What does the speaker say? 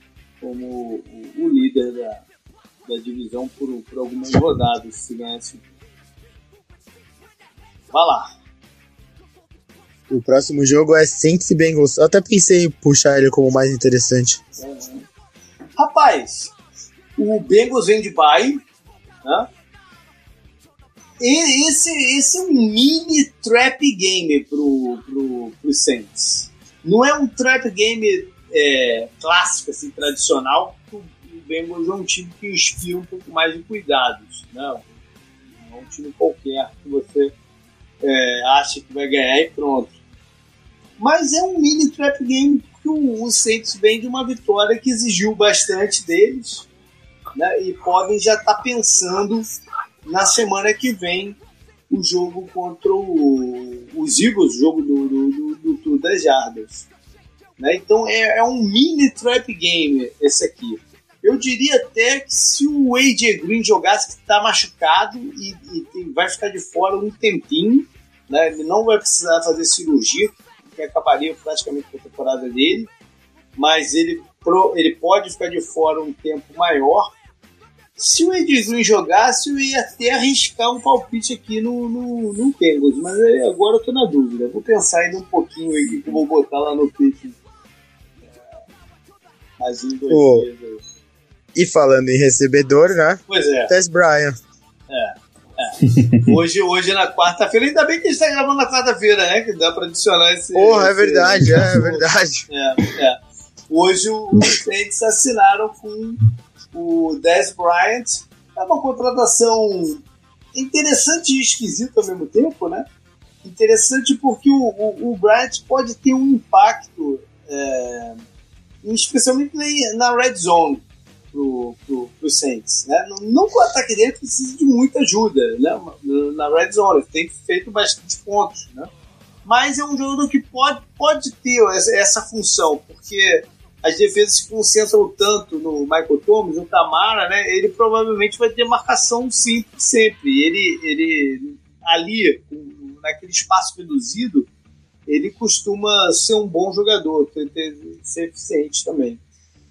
como o, líder da, da divisão por, por algumas rodadas, se ganhasse. Vá lá. O próximo jogo é Saints e Bengals. Eu até pensei em puxar ele como mais interessante. Rapaz, o Bengals vem de bye, né? E esse, esse é um mini trap game pro, pro, pro Saints. Não é um trap game é, clássico, assim, tradicional, Bengals é um time que inspira um pouco mais de cuidados. Né? Não é um time qualquer que você é, acha que vai ganhar e pronto. Mas é um mini trap game porque o, o Saints vem de uma vitória que exigiu bastante deles né? e podem já estar tá pensando na semana que vem o jogo contra o, os Eagles, o jogo do, do, do, do Tour das Jardas. Né? Então é, é, um mini trap game esse aqui Eu diria até que se o AJ Green jogasse que está machucado e, e, vai ficar de fora um tempinho, né? Ele não vai precisar fazer cirurgia, que acabaria praticamente com a temporada dele, mas ele, ele pode ficar de fora um tempo maior. Se o Ed Green jogasse, eu ia até arriscar um palpite aqui no, no, no mas agora eu tô na dúvida. Vou pensar ainda um pouquinho eu vou botar lá no pick. Mais um, dois oh. dias E falando em recebedor, né? Pois é. Tess Bryan. É. É. Hoje, hoje na quarta-feira, ainda bem que a gente tá gravando na quarta-feira, né? Que dá pra adicionar esse. Porra, é esse, é verdade, é, é verdade. É, é. Hoje os Saints assinaram com o Dez Bryant. É uma contratação interessante e esquisita ao mesmo tempo, né? Interessante porque o, o, o Bryant pode ter um impacto, é, especialmente na red zone pro, pro, pro Saints. Né? Não, não o ataque dele precise de muita ajuda né? na red zone, ele tem feito bastante pontos. Né? Mas é um jogador que pode, pode ter essa, essa função, porque as defesas se concentram tanto no Michael Thomas, no Tamara, né? Ele provavelmente vai ter marcação sempre, sempre. Ele, ele ali, naquele espaço reduzido, ele costuma ser um bom jogador, ser eficiente também.